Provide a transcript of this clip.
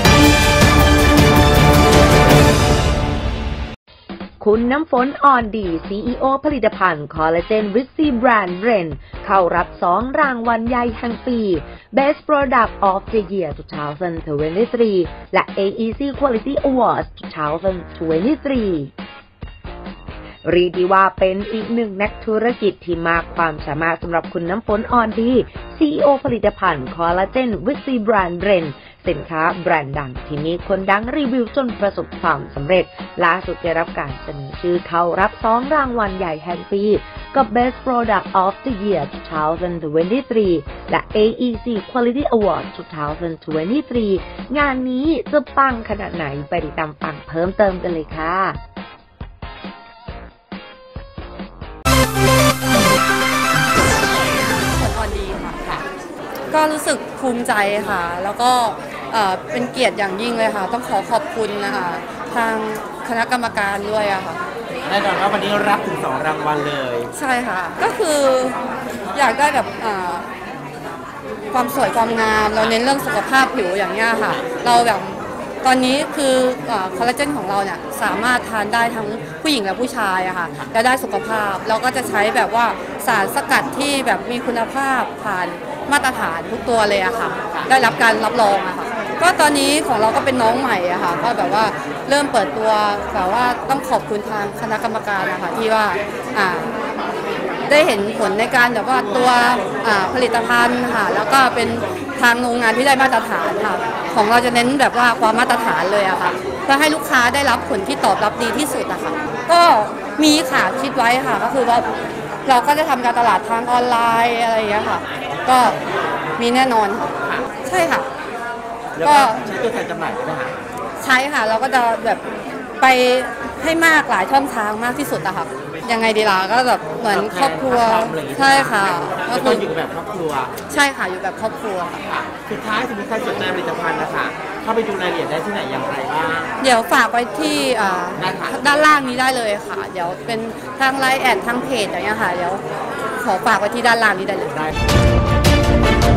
คุณน้ำฝนอ่อนดี CEO ผลิตภัณฑ์คอลลาเจนวิซีแบรนด์เรนเข้ารับ2รางวัลใหญ่แห่งปี Best Product of the Year 2023 และ AEC Quality Awards 2023รีด้ว่าเป็นอีกหนึ่งนักธุรกิจที่มากความสามารถสำหรับคุณน้ำฝนอ่อนดี CEO ผลิตภัณฑ์คอลลาเจนวิซีแบรนด์เรน สินค้าแบรนด์ดังที่มีคนดังรีวิวจนประสบความสำเร็จ ล่าสุดได้รับการเสนอชื่อเข้ารับ2รางวัลใหญ่แห่งปีกับ Best Product of the Year 2023 และ AEC Quality Award 2023 งานนี้จะปังขนาดไหนไปติดตามฟังเพิ่มเติมกันเลยค่ะผลอ่อนดีค่ะก็รู้สึกภูมิใจค่ะ แล้วก็ เอ่อเป็นเกียรติอย่างยิ่งเลยค่ะ ต้องขอขอบคุณนะคะทางคณะกรรมการด้วยอะค่ะแน่นอนว่าวันนี้รับถึงสองรางวัลเลย ใช่ค่ะ ก็คืออยากได้แบบอ่าความสวยความงามเราเน้นเรื่องสุขภาพผิวอย่างเงี้ยค่ะ เราแบบตอนนี้คือคอลลาเจนของเราเนี่ยสามารถทานได้ทั้งผู้หญิงและผู้ชายอะค่ะและได้สุขภาพเราก็จะใช้แบบว่าสารสกัดที่แบบมีคุณภาพผ่านมาตรฐานทุกตัวเลยอะค่ะ ได้รับการรับรองอะค่ะ ก็ตอนนี้ของเราก็เป็นน้องใหม่อะค่ะก็แบบว่าเริ่มเปิดตัวแบบว่าต้องขอบคุณทางคณะกรรมการนะคะที่ว่าอ่าได้เห็นผลในการแบบว่าตัวอ่าผลิตภัณฑ์ค่ะแล้วก็เป็นทางโรงงานที่ได้มาตรฐานค่ะ ของเราจะเน้นแบบว่าความมาตรฐานเลยอะค่ะเพื่อให้ลูกค้าได้รับผลที่ตอบรับดีที่สุดอะค่ะก็มีค่ะคิดไว้ค่ะ ก็คือว่าเราก็จะทำการตลาดทางออนไลน์อะไรอย่างเงี้ยค่ะ ก็มีแน่นอนค่ะใช่ค่ะ แล้วก็ใช้ตัวแทนจำหน่ายใช่ไหมคะใช้ค่ะ เราก็จะแบบไปให้มากหลายช่องทางมากที่สุดอะค่ะยังไงดีล่ะก็แบบเหมือนครอบครัวทำอะไรอย่างงี้ใช่ค่ะก็ก็คืคือออยู่แบบครอบครัวใช่ค่ะอยู่แบบครอบครัวค่ะค่ะสุดท้ายถ้ามีใครสนใจผลิตภัณฑ์นะคะเข้าไปดูรายละเอียดได้ที่ไหนอย่างไรบ้าง เดี๋ยวฝากไว้ที่อ่าได้ค่ะ ด้านล่างนี้ได้เลยค่ะ เดี๋ยวเป็นทางไลน์แอดทางเพจอย่างเงี้ยค่ะเดี๋ยวขอฝากไว้ที่ด้านล่างนี้ได้เลย ได้